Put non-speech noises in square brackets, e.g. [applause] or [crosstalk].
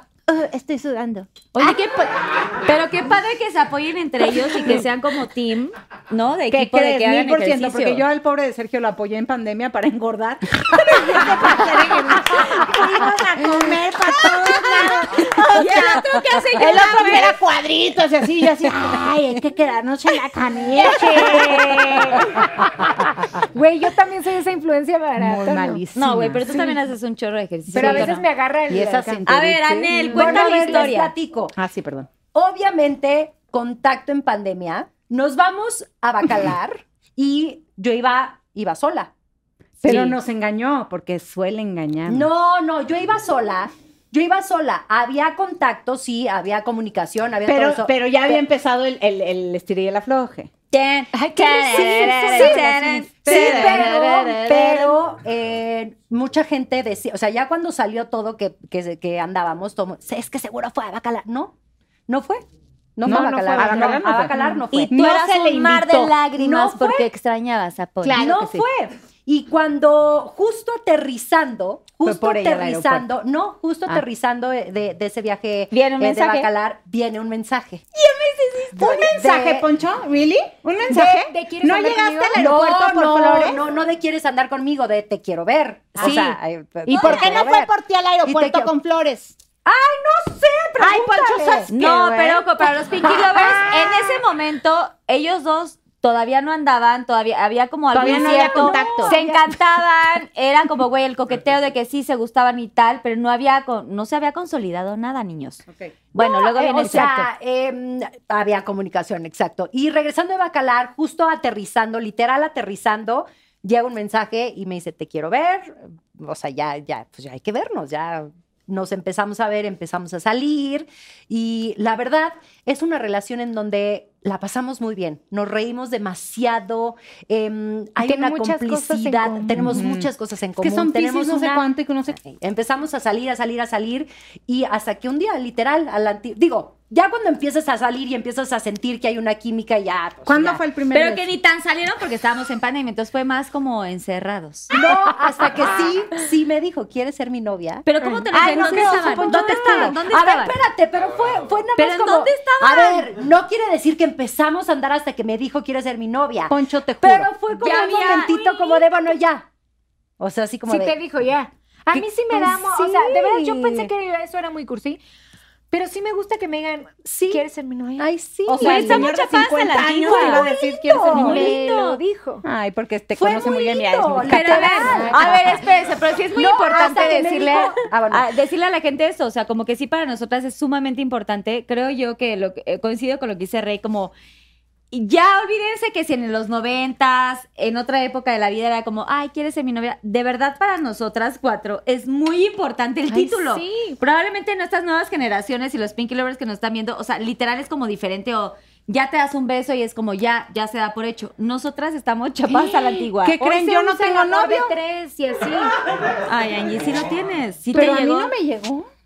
"Uh, estoy sudando. Oye, qué pa- pero qué padre que se apoyen entre ellos y que sean como team, ¿no? De ¿Qué equipo, de crees? que Mil hagan por ciento, ejercicio. porque yo al pobre de Sergio lo apoyé en pandemia [laughs] para engordar. Fuimos a comer para todos lados. [laughs] Y el otro que hace El otro que era cuadritos y así, yo así, ay, hay que quedarnos en la caneche. Güey, yo también soy esa influencia barata. Muy ¿no? malísimo. No, güey, pero tú también haces un chorro de ejercicio. Pero a ¿no? veces me agarra el... Y esas acá. A ver, Anel, cuenta Bueno, a la ver, les historia. platico. Ah, sí, perdón. Obviamente, contacto en pandemia. Nos vamos a Bacalar y yo iba, iba sola. Pero Sí. nos engañó, porque suele engañar. No, no, yo iba sola. Yo iba sola. Había contacto, sí, había comunicación, había todo Pero, eso. pero ya había empezado el, el, el estiré y el afloje. Ten- Sí, pero, pero eh, mucha gente decía, o sea, ya cuando salió todo que, que, que andábamos, todo, mundo, es que seguro fue a Bacalar. No, no fue. No, No, fue a no fue Bacalar. a Bacalar, no, no a fue. Bacalar no fue. Y tú No eras se le un mar de invitó. lágrimas No fue. porque extrañabas a Poli. Claro. no que sí. fue. Y cuando justo aterrizando, Fue justo por ella al aterrizando, no, justo Ah. aterrizando eh, de, de ese viaje Viene un eh, de mensaje. Bacalar, viene un mensaje. ¿Un mensaje, Poncho? ¿Really? ¿Un mensaje? de quieres ¿No hablar llegaste conmigo? al aeropuerto por no, colores? no, no de quieres andar conmigo, de te quiero ver. O Sí. sea, eh, ¿Y por qué no quiero fue ver. por ti al Y te aeropuerto que- con flores? No sé, Ay, Poncho, pregúntale. ¿sabes No, qué, güey? pero co- para los Pinky Lovers, en ese momento, ellos dos todavía no andaban, todavía había como algo Todavía no había incierto, contacto. se encantaban, era como, güey, el coqueteo de que sí se gustaban y tal, pero no había, con- no se había consolidado nada, niños. Bueno, luego Eh, viene o el sea, em, había comunicación, exacto. Y regresando de Bacalar, justo aterrizando, literal aterrizando, llega un mensaje y me dice, te quiero ver. O sea, ya, ya, pues ya hay que vernos, ya nos empezamos a ver, empezamos a salir. Y la verdad, es una relación en donde la pasamos muy bien, nos reímos demasiado, em, hay Tienen una muchas cosas en complicidad, común. tenemos Ujú. muchas cosas en Es que común. son tenemos piscis, no sé una- cuánto y que no sé Ok, Empezamos a salir, a salir, a salir y hasta que un día, literal, al anti- digo, ya cuando empiezas a salir y empiezas a sentir que hay una química ya. [laughs] pues, ¿Cuándo ya. fue el primer Pero beso? que ni tan salieron porque estábamos en pandemia, entonces fue más como encerrados. No, hasta que sí, sí me dijo, ¿quieres ser mi novia? Pero ¿cómo te lo Ay, no ¿Dónde creo, estaban? Poncho, ¿Dónde no. estaban? ¿Dónde a estaban? ver, espérate, pero fue, fue nada ¿Pero más en como, dónde A estaban? ver, no quiere decir que empezamos a andar hasta que me dijo, ¿quieres ser mi novia? Poncho, te juro. Pero fue como Ya un había- momentito como de, bueno, ya. O sea, así como Sí de, te dijo ya. A mí sí me da, mo- o sea, de verdad yo pensé que eso era muy cursi, Pero sí me gusta que me digan, Sí. ¿quieres ser mi novia? Ay, sí. O sea, Güey, el está señor mucha de paz a la 50 años antigua. te iba a decir quién es me el Muy lindo. lo dijo. Ay, porque te Fue conoce muy muy bien. mira, lindo, es muy- la Pero a ver, Catedral. Ah, a ver, espérense, pero sí es muy No, hasta importante que me decirle, dijo- Ah, bueno. a- decirle a la gente esto, o sea, como que sí para nosotras es sumamente importante, creo yo que lo que- eh, coincido con lo que dice Rey, como ya olvídense que si en los noventas, en otra época de la vida era como, ay, ¿quieres ser mi novia? De verdad para nosotras cuatro es muy importante el Ay, título. sí. Probablemente en estas nuevas generaciones y los Pinky Lovers que nos están viendo, o sea, literal es como diferente o ya te das un beso y es como ya, ya se da por hecho. Nosotras estamos chapadas a la antigua. ¿Qué creen? Yo no tengo novio. tres [laughs] y así. Ay, Angie, sí lo tienes. Sí Pero te a mí llegó. no me llegó.